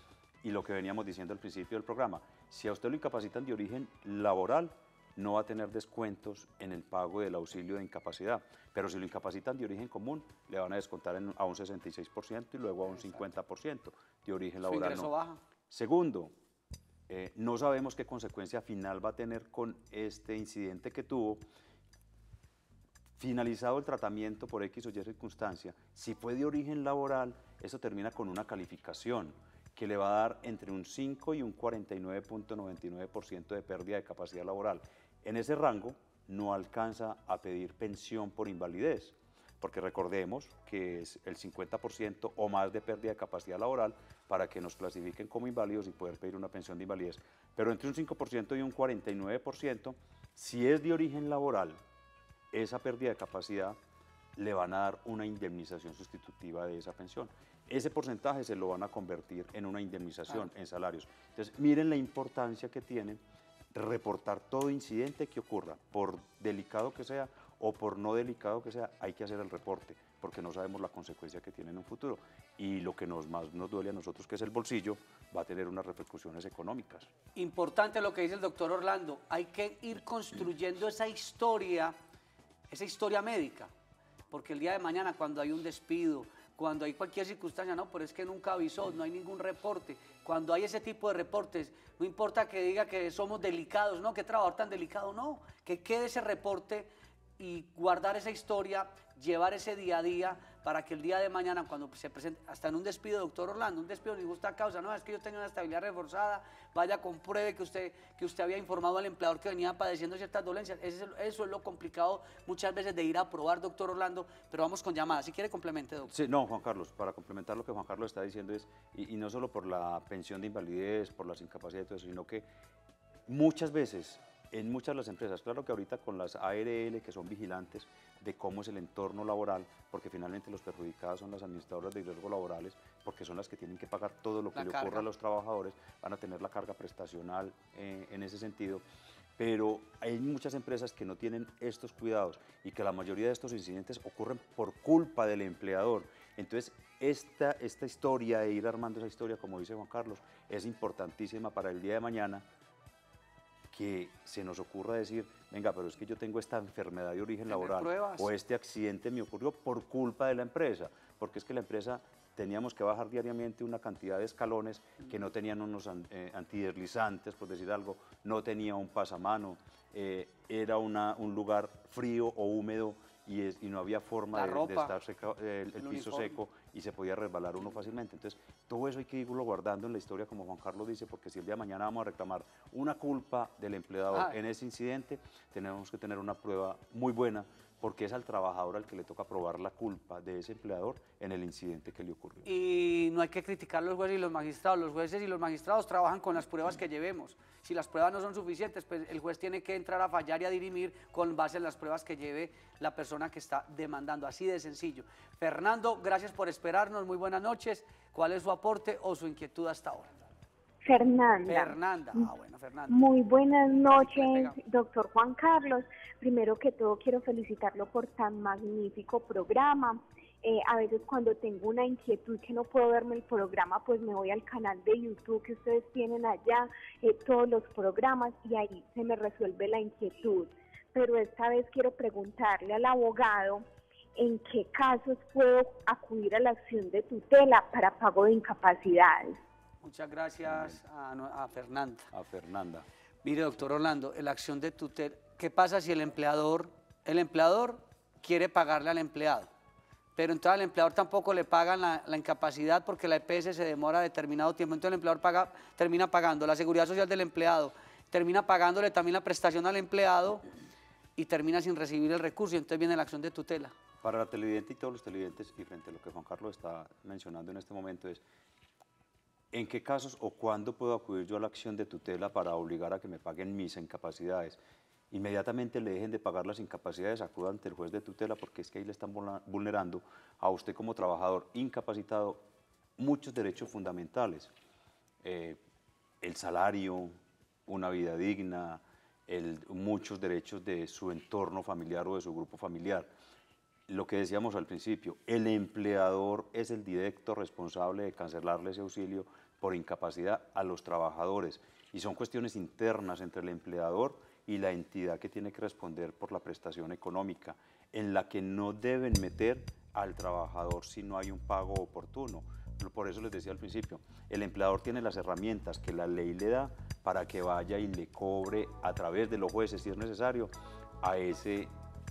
y lo que veníamos diciendo al principio del programa. Si a usted lo incapacitan de origen laboral, no va a tener descuentos en el pago del auxilio de incapacidad. Pero si lo incapacitan de origen común, le van a descontar a un 66% y luego a un 50% de origen laboral. baja. Segundo, eh, no sabemos qué consecuencia final va a tener con este incidente que tuvo. Finalizado el tratamiento por X o Y circunstancia, si fue de origen laboral, eso termina con una calificación que le va a dar entre un 5 y un 49.99% de pérdida de capacidad laboral. En ese rango no alcanza a pedir pensión por invalidez, porque recordemos que es el 50% o más de pérdida de capacidad laboral para que nos clasifiquen como inválidos y poder pedir una pensión de invalidez. Pero entre un 5% y un 49%, si es de origen laboral, esa pérdida de capacidad le van a dar una indemnización sustitutiva de esa pensión. Ese porcentaje se lo van a convertir en una indemnización, en salarios. Entonces, miren la importancia que tiene reportar todo incidente que ocurra, por delicado que sea o por no delicado que sea, hay que hacer el reporte, porque no sabemos la consecuencia que tiene en un futuro. Y lo que nos, más nos duele a nosotros, que es el bolsillo, va a tener unas repercusiones económicas. Importante lo que dice el doctor Orlando, hay que ir construyendo esa historia, esa historia médica, porque el día de mañana cuando hay un despido, cuando hay cualquier circunstancia, no, pero es que nunca avisó, no hay ningún reporte. Cuando hay ese tipo de reportes, no importa que diga que somos delicados, no, que trabajador tan delicado, no, que quede ese reporte y guardar esa historia, llevar ese día a día para que el día de mañana, cuando se presente, hasta en un despido, doctor Orlando, un despido de justa causa, no, es que yo tengo una estabilidad reforzada, vaya, compruebe que usted, que usted había informado al empleador que venía padeciendo ciertas dolencias. Eso, es lo complicado muchas veces de ir a probar, doctor Orlando, pero vamos con llamadas. Si quiere, complemente, doctor. Sí, no, Juan Carlos, para complementar lo que Juan Carlos está diciendo es, y, no solo por la pensión de invalidez, por las incapacidades, sino que muchas veces en muchas de las empresas, claro que ahorita con las ARL, que son vigilantes de cómo es el entorno laboral, porque finalmente los perjudicados son las administradoras de riesgos laborales, porque son las que tienen que pagar todo lo que le ocurra a los trabajadores, van a tener la carga prestacional eh, en ese sentido. Pero hay muchas empresas que no tienen estos cuidados y que la mayoría de estos incidentes ocurren por culpa del empleador. Entonces, esta, esta historia de ir armando esa historia, como dice Juan Carlos, es importantísima para el día de mañana que se nos ocurra decir, venga, pero es que yo tengo esta enfermedad de origen laboral o este accidente me ocurrió por culpa de la empresa, porque es que la empresa teníamos que bajar diariamente una cantidad de escalones que no tenían unos eh, antideslizantes, por decir algo, no tenía un pasamano, eh, era una, un lugar frío o húmedo y, es, y no había forma de, estar el, piso seco y se podía resbalar uno fácilmente. Entonces, todo eso hay que irlo guardando en la historia, como Juan Carlos dice, porque si el día de mañana vamos a reclamar una culpa del empleador ah. en ese incidente, tenemos que tener una prueba muy buena porque es al trabajador al que le toca probar la culpa de ese empleador en el incidente que le ocurrió. Y no hay que criticar a los jueces y los magistrados, los jueces y los magistrados trabajan con las pruebas que llevemos. Si las pruebas no son suficientes, pues el juez tiene que entrar a fallar y a dirimir con base en las pruebas que lleve la persona que está demandando, así de sencillo. Fernando, gracias por esperarnos, muy buenas noches. ¿Cuál es su aporte o su inquietud hasta ahora? Fernanda. Fernanda, ah, bueno, Fernanda. Muy buenas noches, doctor Juan Carlos. Primero que todo, quiero felicitarlo por tan magnífico programa. Eh, a veces cuando tengo una inquietud que no puedo verme el programa, pues me voy al canal de YouTube que ustedes tienen allá, eh, todos los programas, y ahí se me resuelve la inquietud. Pero esta vez quiero preguntarle al abogado en qué casos puedo acudir a la acción de tutela para pago de incapacidades. Muchas gracias a, Fernanda. A Fernanda. Mire, doctor Orlando, la acción de tutela, ¿qué pasa si el empleador, el empleador quiere pagarle al empleado? Pero entonces al empleador tampoco le pagan la, incapacidad porque la EPS se demora determinado tiempo, entonces el empleador paga, termina pagando la seguridad social del empleado, termina pagándole también la prestación al empleado y termina sin recibir el recurso y entonces viene la acción de tutela. Para la televidente y todos los televidentes y frente a lo que Juan Carlos está mencionando en este momento es ¿En qué casos o cuándo puedo acudir yo a la acción de tutela para obligar a que me paguen mis incapacidades? Inmediatamente le dejen de pagar las incapacidades, acuda ante el juez de tutela porque es que ahí le están vulnerando a usted como trabajador incapacitado muchos derechos fundamentales. Eh, el salario, una vida digna, muchos derechos de su entorno familiar o de su grupo familiar lo que decíamos al principio, el empleador es el directo responsable de cancelarle ese auxilio por incapacidad a los trabajadores y son cuestiones internas entre el empleador y la entidad que tiene que responder por la prestación económica, en la que no deben meter al trabajador si no hay un pago oportuno. Por eso les decía al principio, el empleador tiene las herramientas que la ley le da para que vaya y le cobre a través de los jueces, si es necesario, a ese